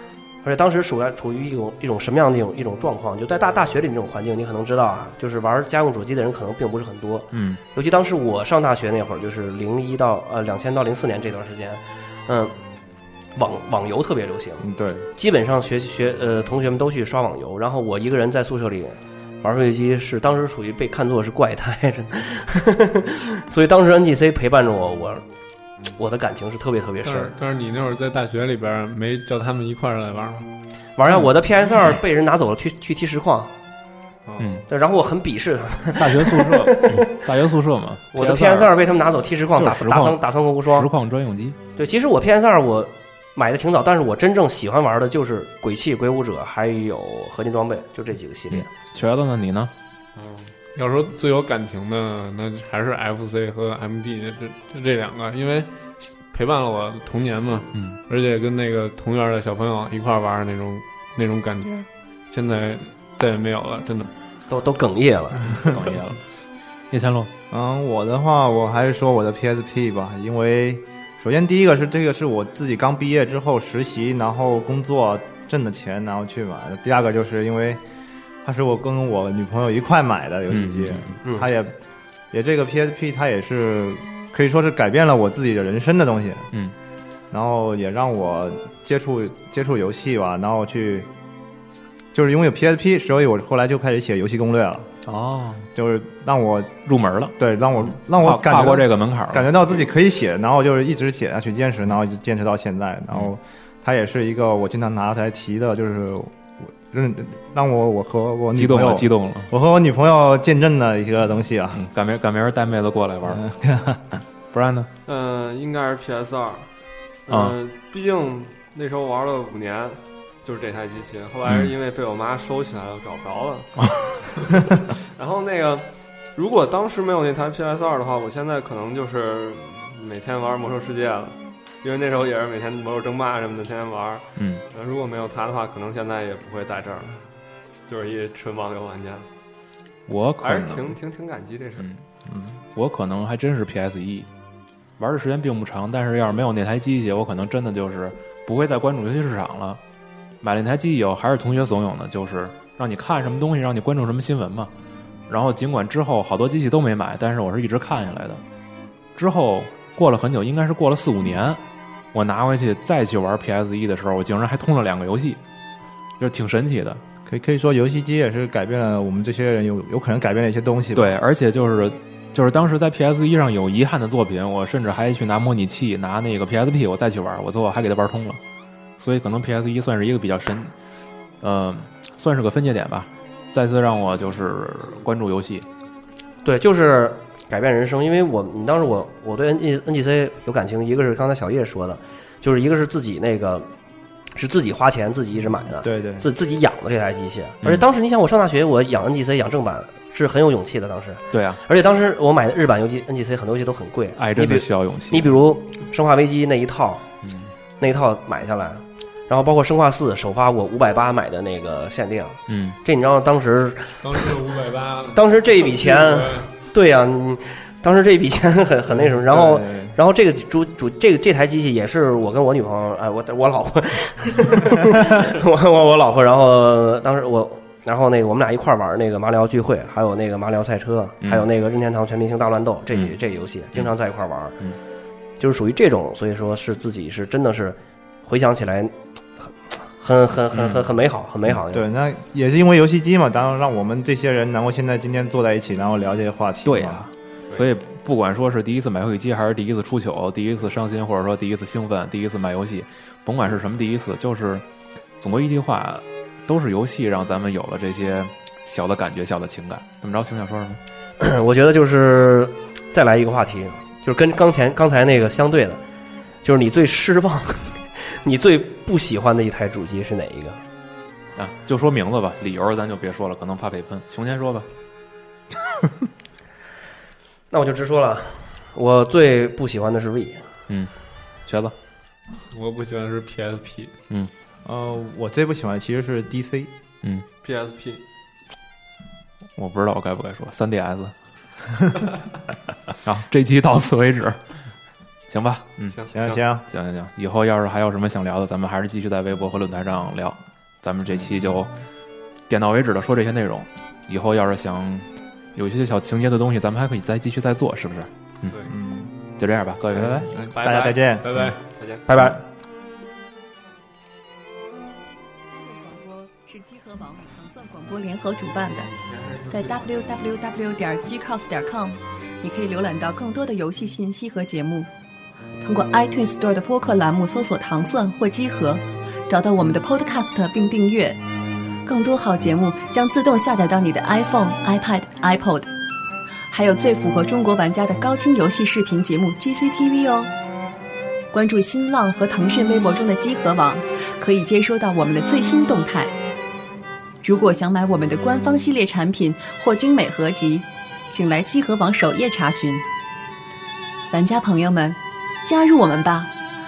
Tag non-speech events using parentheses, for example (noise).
而且当时处在处于一种一种什么样的一种一种状况？就在大大学里那种环境，你可能知道啊，就是玩家用主机的人可能并不是很多。嗯尤其当时我上大学那会儿，就是零一到呃两千到零四年这段时间，嗯，网网游特别流行，嗯，对，基本上学学呃同学们都去刷网游，然后我一个人在宿舍里玩游戏机是当时属于被看作是怪胎，真的，所以当时 NGC 陪伴着我，我我的感情是特别特别但深是。但是你那会儿在大学里边儿没叫他们一块儿来玩儿吗？玩上我的 PS 二被人拿走了，去去踢实况，嗯，对，然后我很鄙视他们，大学宿舍， (laughs) 嗯大学宿舍嘛。我的 PS 二被他们拿走踢实况，就打是实打况三打三国无双实，况专用机。对，其实我 PS 二我买的挺早，但是我真正喜欢玩的就是嗯鬼泣、鬼武者，还有合金装备，就这几个系列。 (laughs) 瘸子呢？你呢？嗯，要说最有感情的，那还是 FC 和 MD 这这这两个，因为陪伴了我童年嘛，嗯，而且跟那个同院的小朋友一块儿玩儿那种那种感觉，现在再也没有了，真的。都都哽咽了。哽咽了。叶千龙，嗯，我的话，我还是说我的 PSP 吧，因为首先第一个是这个是我自己刚毕业之后实习，然后工作挣的钱，然后去买的。第二个就是因为它是我跟我女朋友一块买的游戏机，嗯它也也这个 PSP 它也是可以说是改变了我自己的人生的东西，嗯，然后也让我接触接触游戏吧，然后去就是因为有 PSP，所以我后来就开始写游戏攻略了，哦，就是让我入门了，对让我让跨我感跨觉过到这个门槛感了。觉到自己可以写，然后就是一直写下去，坚持，然后一直坚持到现在。然后它也是一个我经常拿出来提的，就是我认让我我和我激女动朋了，友，激动了。我和我女朋友见证的一个东西啊。嗯，赶明赶明儿带妹子过来玩儿， (laughs) 不然呢？嗯，应该是 PS 二。啊嗯，毕竟那时候玩了五年，就是这台机器。后嗯来是因为被我妈收起来了，找不着了。啊 (laughs) 然后那个，如果当时没有那台 PS 二的话，我现在可能就是每天玩魔兽世界了，因为那时候也是每天魔兽争霸什么的，天天玩。嗯，呃如果没有它的话，可能现在也不会在这儿了，就是一纯网游玩家，我可还是能挺挺挺感激这事儿。嗯，我可能还真是 PS 一，玩的时间并不长，但是要是没有那台机器，我可能真的就是不会再关注游戏市场了。买了那台机器以后，还是同学怂恿的，就是让你看什么东西，让你关注什么新闻嘛。然后尽管之后好多机器都没买，但是我是一直看下来的。之后过了很久，应该是过了四五年，我拿回去再去玩 PS 一的时候，我竟然还通了两个游戏，就是挺神奇的。可以可以说，游戏机也是改变了我们这些人有有可能改变了一些东西吧。对，而且就是就是当时在 PS 一上有遗憾的作品，我甚至还去拿模拟器、拿那个 PSP，我再去玩，我最后还给它玩通了。所以可能 PS 一算是一个比较神，呃，算是个分界点吧。再次让我就是关注游戏，对，就是改变人生，因为我你当时我我对 N G N G C 有感情，一个是刚才小叶说的，就是一个是自己那个是自己花钱自己一直买的，对对，自自己养的这台机器，而且当时你想我上大学，我养 N G C 养正版是很有勇气的，当时，对啊，而且当时我买的日版游戏 N G C 很多游戏都很贵，爱你哎真比的需要勇气。你比如《生化危机》那一套，嗯那一套买下来，然后包括《生化四》首发我五百八买的那个限定，嗯，这你知道当时当时五百八，当时这一笔钱，对呀、你当时这一笔钱很很那什么，然后。对然后这个主主这个这台机器也是我跟我女朋友，哎，我我老婆， (laughs) 我我我老婆，然后当时我，然后那个我们俩一块儿玩那个麻聊聚会，还有那个麻聊赛车，嗯还有那个任天堂全明星大乱斗，这嗯这游戏经常在一块儿玩，嗯就是属于这种，所以说是自己是真的是回想起来很很很很很很美好，很美嗯好。对，那也是因为游戏机嘛，然后让我们这些人，然后现在今天坐在一起，然后聊这些话题嘛。对啊。所以不管说是第一次买游戏机，还是第一次出糗，第一次伤心，或者说第一次兴奋，第一次买游戏，甭管是什么第一次，就是总归一句话，都是游戏让咱们有了这些小的感觉、小的情感。怎么着，熊想说什么？嗯我觉得就是再来一个话题，啊就是跟刚前刚才那个相对的，就是你最失望、 (laughs) 你最不喜欢的一台主机是哪一个？啊，就说名字吧，理由咱就别说了，可能怕被喷。熊先说吧，那我就直说了，我最不喜欢的是 V。瘸子，我不喜欢是 PSP，呃，我最不喜欢其实是 DC。 PSP 我不知道我该不该说三 DS。啊，这期到此为止，行吧？嗯，行行啊行，行行行，以后要是还有什么想聊的，咱们还是继续在微博和论坛上聊。咱们这期就点到为止了，说这些内容。以后要是想有一些小情节的东西，咱们还可以再继续再做，是不是？嗯，就这样吧，各位，拜拜。拜大家拜再见。嗯拜拜。再见。拜拜。广播是集合网与糖蒜广播联合主办的，在 www 点 gcos 点 com，你可以浏览到更多的游戏信息和节目。通过 iTunes Store 的播客栏目搜索“糖蒜”或“集合”，找到我们的 Podcast 并订阅。更多好节目将自动下载到你的 iPhone、iPad、iPod，还有最符合中国玩家的高清游戏视频节目 GCTV 哦。关注新浪和腾讯微博中的集合网，可以接收到我们的最新动态。如果想买我们的官方系列产品或精美合集，请来集合网首页查询。玩家朋友们，加入我们吧，